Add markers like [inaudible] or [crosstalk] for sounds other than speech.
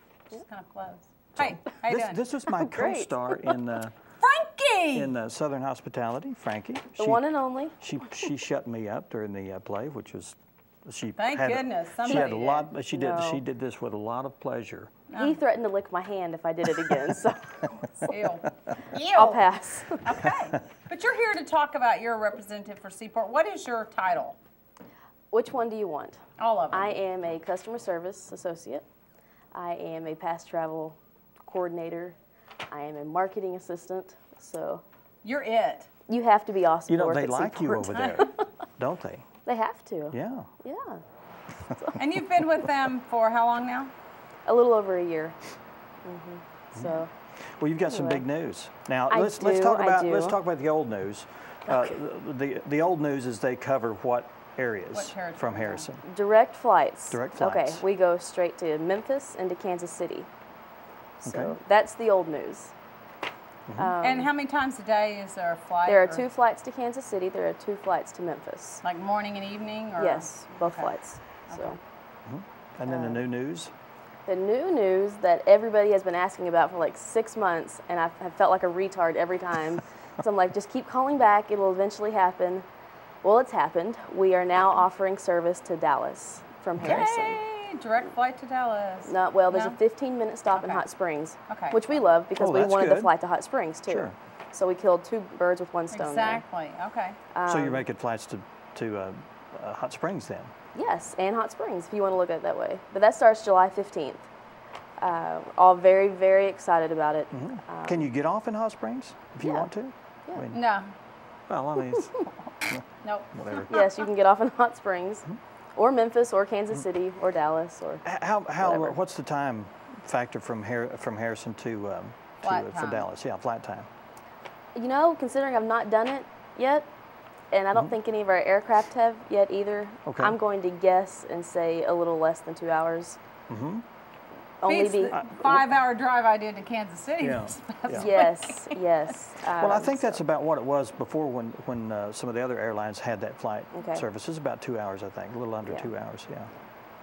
Just kind of close. Hey, how you this, doing? this is my [laughs] co-star in uh, [laughs] Frankie! in uh, Southern Hospitality, Frankie. The one and only. She she shut me up during the uh, play, which was she. Thank had a- goodness, She had a somebody lot. She did. No. She did this with a lot of pleasure. He threatened to lick my hand if I did it again, so Ew. [laughs] Ew. I'll pass. Okay. But you're here to talk about your representative for Seaport. What is your title? Which one do you want? All of them. I am a customer service associate. I am a past travel coordinator. I am a marketing assistant. So You're it. you have to be awesome. You know they at like you over there, [laughs] don't they? They have to. Yeah. Yeah. [laughs] And you've been with them for how long now? A little over a year. hmm So Well, you've got some big news. Now I let's let's talk about let's talk about the old news. Uh, the the old news is they cover what areas What from Harrison. direct flights. Direct flights. Okay, we go straight to Memphis and to Kansas City. So Okay. that's the old news. and how many times a day is there a flight? There are or- two flights to Kansas City. There are two flights to Memphis. Like morning and evening? Or? Yes, both Okay. flights. So And then the Uh, new news. The new news that everybody has been asking about for like six months, and I've, I've felt like a retard every time. [laughs] so I'm like, just keep calling back. It'll eventually happen. Well, it's happened. We are now offering service to Dallas from Harrison. Yay! Direct flight to Dallas. Not well. There's No? a 15 minute stop in Hot Springs, Okay. which we love because Oh, we that's wanted to good. fly to Hot Springs too. Sure. So we killed two birds with one stone. there. Exactly. Okay. so Um, you're making flights to to uh, uh, Hot Springs then. Yes, and Hot Springs, if you want to look at it that way. But that starts July 15th. Uh, all very, very excited about it. Um, Can you get off in Hot Springs if you yeah. want to? Yeah. I mean, No. well, I mean, it's [laughs] Nope. [laughs] whatever. yes, you can get off in Hot Springs, Mm-hmm. or Memphis, or Kansas City, or Dallas, or H- How how Whatever. what's the time factor from Har- from Harrison to um, to uh, for. Dallas? Yeah, flight time. you know, considering I've not done it yet, and I don't think any of our aircraft have yet either. Okay. I'm going to guess and say a little less than two hours. Mm-hmm. Only Beats be the five-hour drive I did to Kansas City. Yeah, [laughs] this past yeah. yes, yes. Well, I um, think so- that's about what it was before when when uh, some of the other airlines had that flight Okay. service. It's about two hours, I think, a little under Yeah. two hours. Yeah.